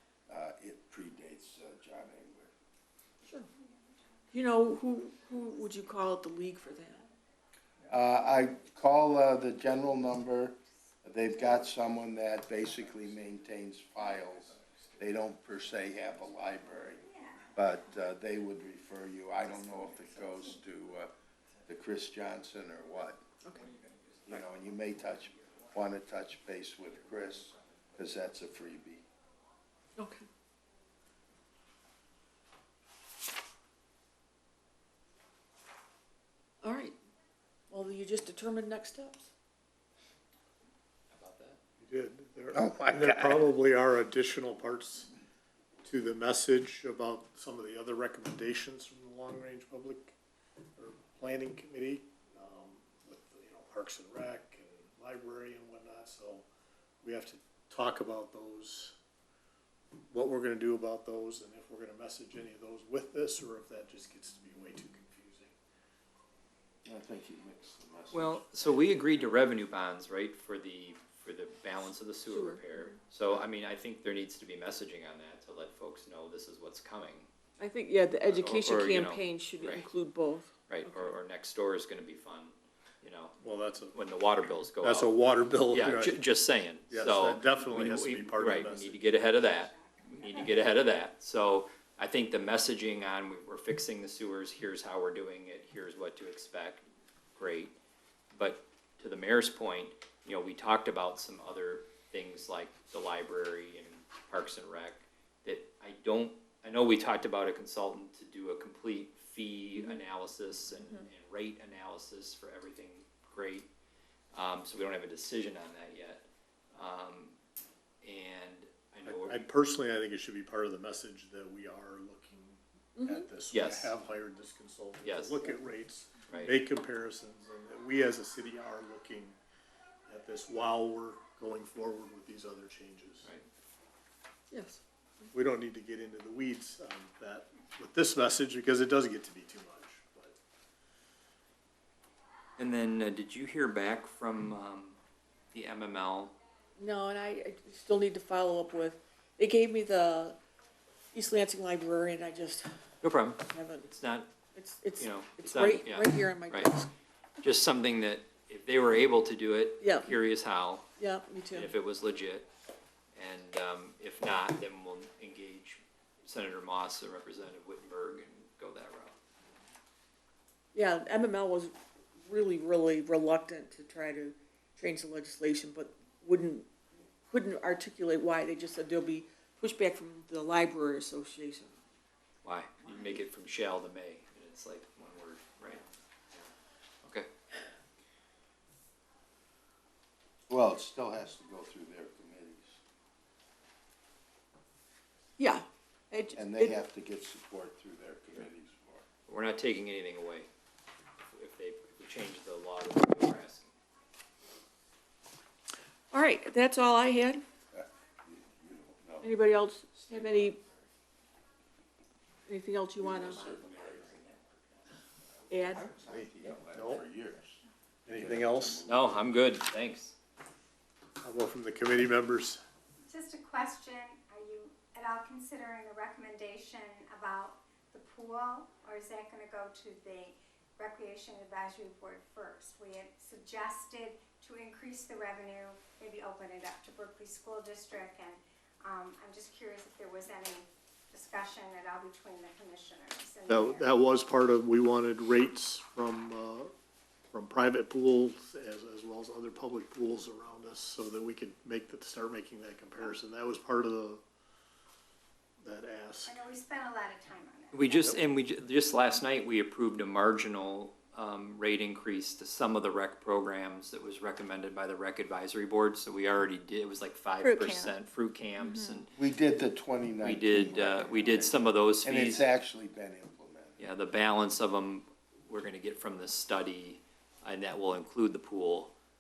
Uh, it predates, uh, John Engler. You know, who, who would you call at the league for Uh, that? I call, uh, the general number. They've got someone that basically maintains files. They don't per se have a library, but, uh, they would refer you. I don't know if it goes to, uh, to Chris Johnson or what. Okay. You know, and you may touch, wanna touch base with Chris, cause that's a freebie. Okay. All right. Well, you just determined next steps. about that. You did. There- Oh, my There God. probably are additional parts to the message about some of the other recommendations from the Long Range Public or Planning Committee, um, with, you know, Parks and Rec and Library and whatnot, so we have to talk about those, what we're gonna do about those, and if we're gonna message any of those with this, or if that just gets to be way too confusing. I think you mixed the message. Well, so we agreed to revenue bonds, right, for the, for the balance of the sewer Sewer. repair. So, I mean, I think there needs to be messaging on that to let folks know this is what's coming, I think, yeah, the education or, you know, campaign should right. include both. right? Or, or next door is gonna be fun, you know, Well, that's a, when the water bills go up. that's a water bill. Yeah, right. ju- just saying, Yes, so. that definitely we- has to we- be part of the Right, we need to message. get ahead of that, we need to get ahead of that, so I think the messaging on, we- we're fixing the sewers, here's how we're doing it, here's what to expect, great. But to the mayor's point, you know, we talked about some other things like the library and Parks and Rec, that I don't, I know we talked about a consultant to do a complete fee analysis and, and rate analysis for everything, great. Um, so we don't have a decision on that yet. Um, and I know, I I personally, I think it should be part of the message that we are looking at this. We Yes. have hired this consultant Yes. to look at rates, right, make comparisons, and that we as a city are looking at this while we're going forward with these other changes. right, Yes. We don't need to get into the weeds on that with this message because it does get to be too much, but. and then, uh, did you hear back from, um, the MML? No, and I, I still need to follow up with, they gave me the East Lansing Library and I just No problem, haven't, it's not, it's, it's, You know, it's it's not- right, yeah, right here on my right. desk. just something that if they were able to do it, Yeah. here is how, Yeah, me too. and if it was legit. And, um, if not, then we'll engage Senator Moss and Representative Wittenberg and go that route. Yeah, MML was really, really reluctant to try to change the legislation, but wouldn't, couldn't articulate why. They just said there'll be pushback from the library association. Why? You make it from shall to may, and it's like one word, right? Okay, Well, it still has to go through their committees, Yeah. it- and they it- have to get support through their committees for it. we're not taking anything away if they if we change the law to what we're asking. All right, that's all I had. You- You don't know. Anybody else have any, anything else you want to add? I was on the E No. for years. Anything else? No, I'm good, thanks. I'll go from the committee members. Just a question, are you at all considering a recommendation about the pool? Or is that gonna go to the Recreation Advisory Board first? We had suggested to increase the revenue, maybe open it up to Berkeley School District. And um, I'm just curious if there was any discussion at all between the commissioners and the That, mayor. that was part of, we wanted rates from, uh, from private pools as, as well as other public pools around us so that we could make, that start making that comparison. That was part of the, that ask. I know we spent a lot of time on it. We just, and we, ju- just last night, we approved a marginal um, rate increase to some of the rec programs that was recommended by the rec advisory board, so we already did, it was like five percent. Fruit camps, and We did the twenty we nineteen. did, uh, we did some of those fees. And it's actually been implemented. Yeah, the balance of them, we're gonna get from this study, and that will include the pool.